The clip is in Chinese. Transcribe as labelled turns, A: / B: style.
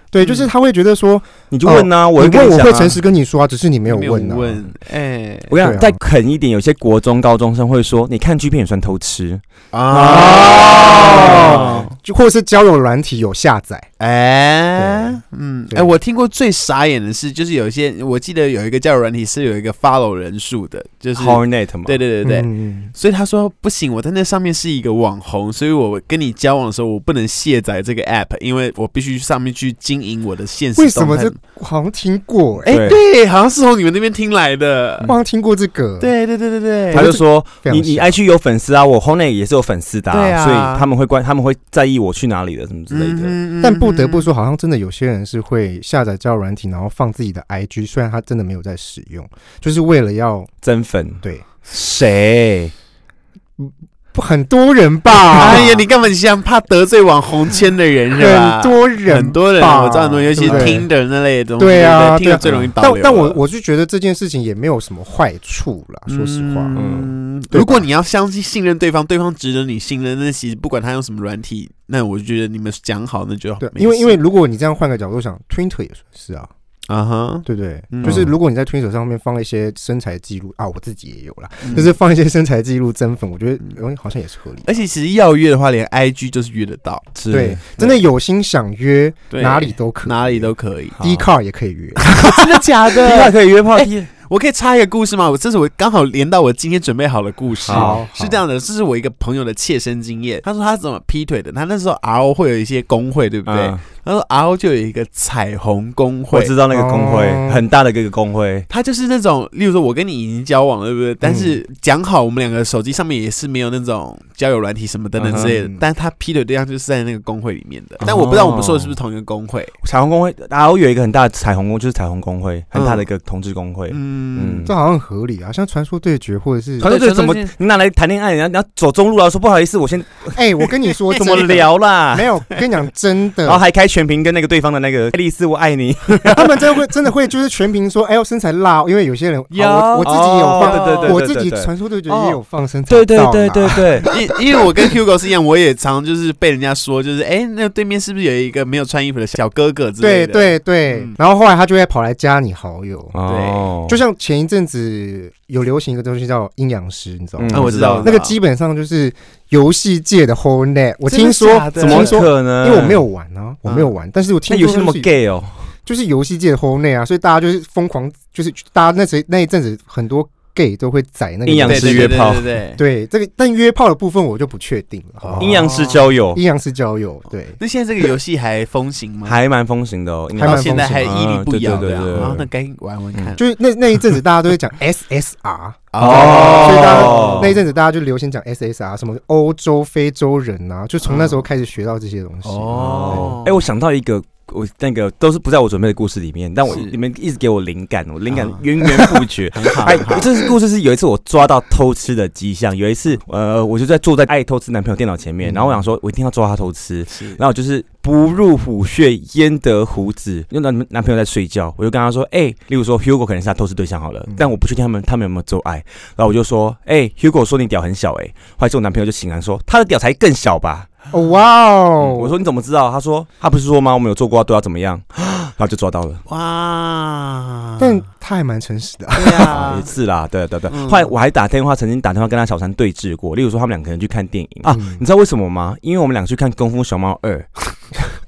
A: 对，就是他会觉得说，
B: 你就问啊，我
A: 哦你
B: 就跟
A: 问
B: 你
A: 我
B: 讲啊
A: 会诚实跟你说啊，只是你没有问啊。
C: 问，哎
B: 我跟你讲，
A: 对啊
B: 再狠一点，有些国中、高中生会说，你看 G 片也算偷吃，啊
A: 啊
C: 哦，
A: 就啊或者是交友软体有下载，
C: 哎，嗯，
A: 对
C: 哎，我听过最傻眼的是，就是有一些，我记得有一个交友软体是有一个 follow 人数的，就是
B: Hornet 嘛，
C: 对对对对，
A: 嗯
C: 所以他说不行，我在那上面是一个网红，所以我跟你交往的时候，我不能卸载这个 app，因为我必须上面去经营我的现实
A: 为
C: 动
A: 什
C: 态。
A: 么这我好像听过、哎，
C: 哎、
B: 对
C: 对，嗯好像是从你们那边听来的。
A: 我好像听过这个，，
C: 对对对对对，
B: 他就说
A: 非常
B: 你你
A: 像
B: IG 有粉丝啊，我 Home 内也是有粉丝的、
C: 对啊
B: 所以他们会关，他们会在意我去哪里了什么之类的。
C: 嗯
A: 但不得不，说，好像真的有些人是会下载交友软体，然后放自己的 IG，虽然他真的没有在使用，就是为了要
B: 真粉
A: 对
B: 谁？
A: 不很多人
C: 嗯嗯嗯
A: 吧？
C: 哎呀，你根本像怕得罪网红圈的啊人是吧？
A: 很多人，
C: 很多人，我知道很多，尤其
A: 对不对
C: Tinder 那类的东西，
A: 对啊，
C: 听
A: 对
C: 了
A: 啊
C: 最容易导
A: 但
C: 流了。
A: 但我我是觉得这件事情也没有什么坏处啦，说实话，
C: 嗯，
A: 对吧
C: 如果你要相信信任对方，对方值得你信任，那其实不管他用什么软体，那我就觉得你们讲好，那就好
A: 对，
C: 没事
A: 因为因为如果你这样换个角度想，Twitter 也算是啊，
C: 啊哈，
A: 对不对？
C: 嗯
A: 就是如果你在 Twitter 上面放一些身材记录啊，我自己也有啦，
C: 嗯
A: 就是放一些身材记录增粉，我觉得嗯好像也是合理的。
C: 而且其实要约的话，连 IG 就是约得到，
B: 是
A: 对，真的有心想约，哪里都可以，
C: 哪里都可以。
B: 好
A: 低卡也可 以约。
C: 真的 假
B: 第一块？可以约炮，
C: 哎
B: 第一
C: 我可以插一个故事吗？我这是我刚好连到我今天准备好的故事。
B: 好
C: 是这样的，这是我一个朋友的切身经验。他说他怎么劈腿的？他那时候 RO 会有一些工会，对不对？
A: 哎
B: 嗯
C: 他说 RO 就有一个彩虹工
B: 我
C: 会，
B: 知道那个工会、
A: 哦
B: 很大的一个工会，
C: 他就是那种，例如说，我跟你已经交往了，对不对？但是
A: 嗯
C: 讲好，我们两个手机上面也是没有那种交友软体什么等等之类的。
A: 嗯哼哦
C: 但他劈腿对象就是在那个工会里面的，但我不知道我们说的是不是同一个工会。
B: 彩虹工会，然后有一个很大的彩虹工，就是彩虹工会，很大的一个同志工会。
C: 嗯
B: 嗯，
A: 这好像合理啊，像传说对决或者是
B: 团队
C: 对
B: 怎么
C: 传说是
B: 你哪来谈恋爱？你要你要走中路啊？说不好意思，我先
A: 哎，我跟你说
B: 怎么
A: 真的
B: 聊
C: 啊
B: 啦
A: 没？有，跟你讲 真
B: 然后
A: 的，
B: 还开全屏跟那个对方的那个爱丽丝，我爱你。
A: 他们真的会 真的会就是全屏说，哎呦身材辣哦，因为有些人啊
C: 有
A: 我我自己有
B: 哦
A: 放，
B: 对对对对
A: 我自己
B: 对对
A: 传说对决
B: 哦
A: 也有放身材
B: 对对
A: 照啦
B: 对对对，
C: 因因为我跟 Hugo 是一样，我也常就是被人家说，就是哎，那对面是不是有一个没有穿衣服的小哥哥之类
A: 对
C: 的？
A: 对对
C: 嗯，
A: 然后后来他就会跑来加你好友，
B: 哦
A: 就像前一阵子有流行一个东西叫阴阳师，你知道吗
B: 嗯？
C: 啊，我知道
A: 那个基本上就是游戏界的 whole net，我听说
C: 真的假的
B: 怎
A: 我
B: 么
A: 听说
B: 可能？嗯
A: 因为我没有玩啊，我没有玩，但是我听
B: 那
A: 说
B: 游戏那么
A: 就是
B: gay 哦，
A: 就是游戏界的 whole 内啊，所以大家就是疯狂，就是大家那时那一阵子很多 gay 都会宰那个
B: 阴阳
C: 对
B: 师
C: 对
B: 约
C: 对
B: 炮
C: 对对对。
A: 对这个，但约炮的部分我就不确定了。好不好
B: 阴阳师交友
A: 阴阳师交友，对，
C: 那现在这个游戏还风行吗？
B: 还蛮风行的哦，阴
A: 还
B: 阳
C: 到
A: 蛮
B: 师
C: 现在还屹立不摇
B: 嗯对对
C: 的
B: 对对对
C: 啊，啊那该玩玩看。
A: 就是那那一阵子大家都会讲 SSR，
B: 哦
A: 所以大
B: 哦
A: 家那一阵子大家就流行讲 SSR，什么欧洲、非洲人啊，就从那时候开始学到这些东西。
C: 哦
B: 哎、我想到一个，我那个都是不在我准备的故事里面，但我
C: 是
B: 你们一直给我灵感，我灵感
C: 啊。
B: 源源不绝
C: 很好，
B: 哎
C: 很好，
B: 这是故事是有一次我抓到偷吃的迹象。有一次，呃，我就在坐在爱偷吃男朋友电脑前面，
C: 嗯
B: 然后我想说，我一定要抓他偷吃。
C: 是
B: 然后我就是不入虎穴，焉得虎
A: 嗯
B: 子。因为男男朋友在睡觉，我就跟他说：“哎、例如说 Hugo 可能是他偷吃对象好了，
A: 嗯
B: 但我不确定他们他们有没有做爱。”然后我就说：“哎、h u g o 说你屌很小哎、后来之后我男朋友就醒来说：“他的屌才更小吧。”
A: 哦，哇哦！
B: 嗯我说你怎么知道？他说他不是说吗？我们有做过啊，对啊，怎么样？ 然后就抓到了，
C: 哇，
A: 但他还蛮诚实的啊，
C: 对
B: 啊，
C: 啊
B: 一，次啦，对对对。
C: 嗯
B: 后来我还打电话，曾经打电话跟他小三对峙过，例如说他们两个人去看电影啊，
A: 嗯
B: 你知道为什么吗？因为我们俩去看《功夫熊猫二》，